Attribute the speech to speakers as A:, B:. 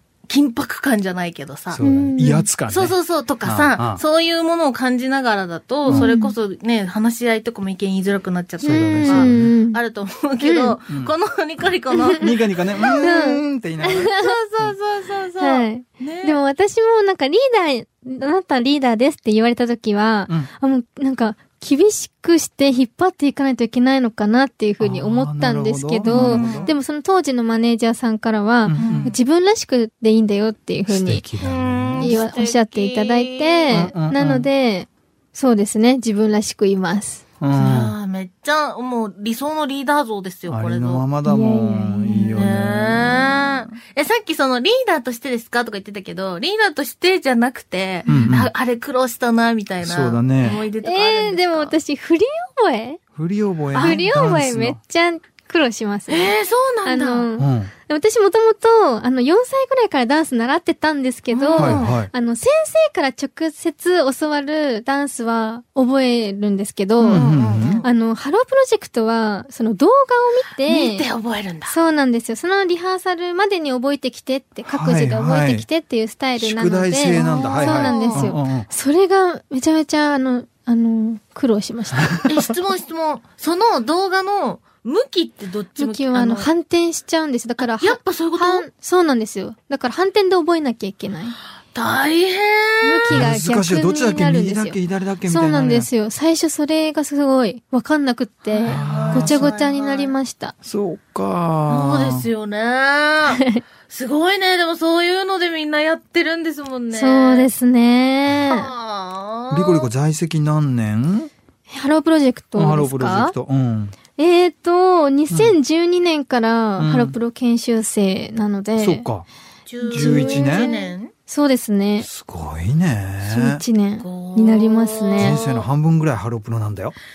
A: 緊迫感じゃないけどさ、
B: そうだね威圧感ね
A: そうそううそうとか
B: あああ
A: さ
B: あ、
A: そういうものを感じながらだと、
B: うん
A: それこそね、話し合いとかも意見言いづらくなっちゃった
B: そうだね
A: り
B: そう
A: と
B: だ
A: か
B: ね、
A: あると思うけど、
B: うん
A: このニコニコの、そう
B: ニカニカねうーんって言いながら
A: そうそうそうそう。
C: はい。
A: ね
C: でも私もなんかリーダー、あなたリーダーですって言われた時は、
B: うん
C: あもうなんか厳しくして引っ張っていかないといけないのかなっていうふうに思ったんですけ
B: あ
C: ど
B: ーなるほど
C: でもその当時のマネージャーさんからは、
B: うんうん
C: 自分らしくでいいんだよっていうふう
B: 素
C: に
B: 敵
A: う
B: だ
A: ん
B: ね
C: 言わ
A: 素敵
C: おっしゃっていただいて、
B: うんうんうん
C: なので、そうですね、自分らしくいます。
B: う
A: いや
B: ん
A: ーめっちゃ、もう理想のリーダー像ですよ、
B: あ
A: こ
B: り
A: れ
B: のままだ
A: ぞ。
B: もんいいよ
A: ね
B: ね
A: え。え、さっきそのリーダーとしてですかとか言ってたけど、リーダーとしてじゃなくて、
B: うんうん
A: ああれ苦労したな、みたいな。
B: そうだね
A: 思い出とかあ
C: え
A: るんです
C: ー、で
A: か。
C: も私、振り覚え
B: 振り覚え
C: 振り覚えめっ
B: ち
C: ちゃ苦労しますね。
A: えー、そうな
C: あ
A: んだ。
C: の、
B: うんはい
C: 私もともと、あの、4歳ぐらいからダンス習ってたんですけど、
A: うん
B: はい
C: あの、先生から直接教わるダンスは覚えるるんですけど、
B: うんうんうん
C: あの、ハロープロジェクトは、その動画を見て、
A: 見て覚えるんだ。
C: そうなんですよ。そのリハーサルまでに覚えてきてって、各自が覚えてきてっていうスタイルなの
B: 宿
C: で、
B: 題制なんだはいはい
C: そうなんですよ
B: うんうんうん
C: それがめちゃめちゃ、あの、あの、苦労しました。
A: え、質問質問。その動画の向きってどっち向
C: 向
A: き
C: きは、あの、反転しちゃうんです。だから、
A: やっぱそういうこと
C: 反そうなんですよ。だから反転で覚えなきゃいけない。向
A: 大変
C: きが
B: 難しいよどっちだっ
C: 逆に
B: け
C: なるん
B: 右
C: で
B: だっ
C: す
B: け
C: よ。
B: 左だっけみたい
C: そうなん
B: るや
C: で
B: つ
C: すよ。最初それがすごいわかんなくって、ごちゃごちゃになりました。
B: そう
A: そう
B: か。
A: ですよね。すごいね。でもそういうのでみんなやってるんですもんね。。
C: そうですすね。ハ
A: あー
B: リコリコ在籍何年
C: ロープロジェクトですか
B: ハロープロジェクト。うん。
C: えーと、2012年からハロプロ研修生なので、
B: そうか。
A: 11
B: 11
A: 年
C: そうですね。
B: すごい
C: そう
B: ね。
C: 1年になりますね
B: 人。生の半分ぐらいハロプロなんだよ。